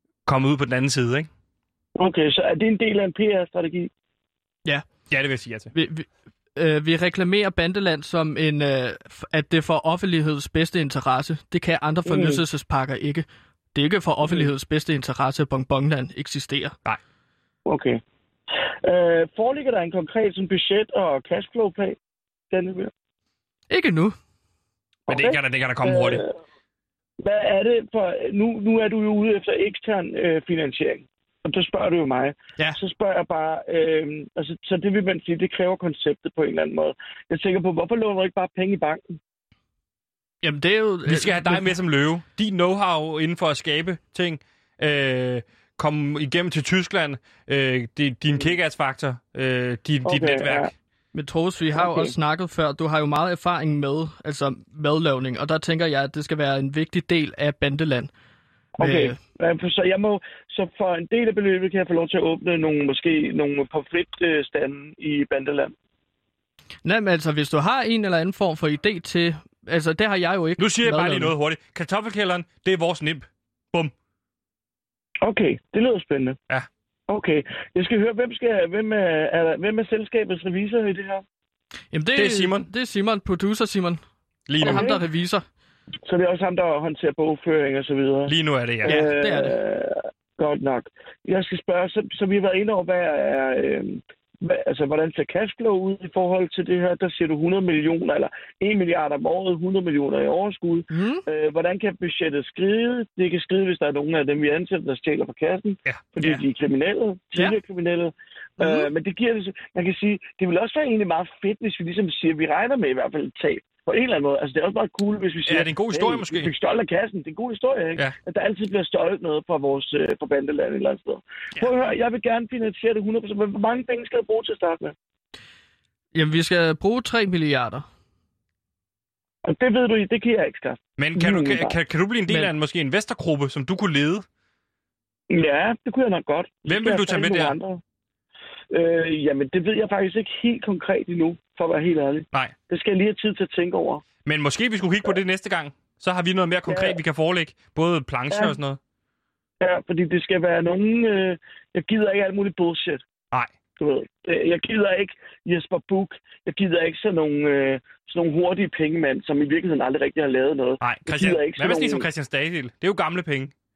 kommet ud på den anden side, ikke? Okay, så er det en del af en PR-strategi? Ja, det vil jeg sige ja til. Vi, vi, øh, vi reklamerer Bandeland som en, øh, at det får offentlighedens bedste interesse. Det kan andre Mm. forlystelsesparker ikke. Det er ikke for offentlighedens bedste interesse, at Bongbongland eksisterer. Okay. Øh, foreligger der en konkret sådan, budget- og cashflow-plan? Den her? Men Ikke nu. okay. det, kan der, det kan der komme hurtigt. Øh, hvad er det for... Nu, nu er du jo ude efter ekstern øh, finansiering. Og så spørger du jo mig. Ja. Så spørger jeg bare... Øh, altså, så det vil man sige, det kræver konceptet på en eller anden måde. Jeg tænker på, hvorfor låner du ikke bare penge i banken? Jamen, det er jo... Vi skal have dig med som løve. Din know-how inden for at skabe ting. Øh, komme igennem til Tyskland. Øh, det, din kick-ass-faktor. Øh, dit, okay, dit netværk. Ja. Men Troels, vi har okay. jo også snakket før, du har jo meget erfaring med altså madlavning, og der tænker jeg, at det skal være en vigtig del af Bandeland. Okay, øh, så jeg må, så for en del af beløbet kan jeg få lov til at åbne nogle, måske nogle pomfritstande i Bandeland. Nej, men altså, hvis du har en eller anden form for idé til, altså det har jeg jo ikke. Nu siger jeg bare lige noget hurtigt. Kartoffelkælderen, det er vores nimp. Bum. Okay, det lyder spændende. Ja. Okay, jeg skal høre, hvem, skal, hvem, er, er, hvem er selskabets revisor i det her? Jamen, det, Det er Simon. Det er Simon, producer Simon. Lige nu. er ham, der er revisor. Så det er også ham, der håndterer bogføring og så videre? Lige nu er det, ja. Ja, det er det. Godt nok. Jeg skal spørge, så, så vi har været inde over, hvad er, øh, hvad, altså, hvordan ser cashflow ud i forhold til det her? Der siger du 100 millioner, eller 1 milliard om året, 100 millioner i overskud. Mm. Øh, hvordan kan budgettet skride? Det kan skride, hvis der er nogen af dem, vi ansætter, der stjæler fra kassen, Ja. fordi Ja. de er kriminelle, tidligere ja. kriminelle. Mhm. Øh, men det giver det, man kan sige, det vil også være egentlig meget fedt, hvis vi ligesom siger, at vi regner med i hvert fald et tab på en eller anden måde. Altså, det er også meget cool, hvis vi siger... det er en god historie, hey, måske. Vi fik stjålet af kassen. Det er en god historie, ikke? Ja. At der altid bliver stjålet noget fra vores øh, fra bandeland et eller andet sted. Ja. Prøv at høre, jeg vil gerne finansiere det 100%. Men hvor mange penge skal jeg bruge til at starte med? Jamen, vi skal bruge 3 milliarder. Og det ved du, det kan jeg ikke skaffe. Men kan du, kan, kan, kan du blive en del Men- af en måske en investorgruppe, som du kunne lede? Ja, det kunne jeg nok godt. Hvem vil du tage med nogle Andre. Øh, jamen, det ved jeg faktisk ikke helt konkret endnu, for at være helt ærlig. Nej. Det skal jeg lige have tid til at tænke over. Men måske vi skulle kigge på det næste gang. Så har vi noget mere konkret, Ja. vi kan forelægge. Både plancher Ja. og sådan noget. Ja, fordi det skal være nogen... Øh, jeg gider ikke alt muligt bullshit. Nej. Du ved, Øh, jeg gider ikke Jesper Buch. Jeg gider ikke sådan nogle, øh, sådan nogle hurtige pengemænd, som i virkeligheden aldrig rigtig har lavet noget. Nej, Jeg Christian, gider ikke hvad som nogle- Christian Stadil? Det er jo gamle penge.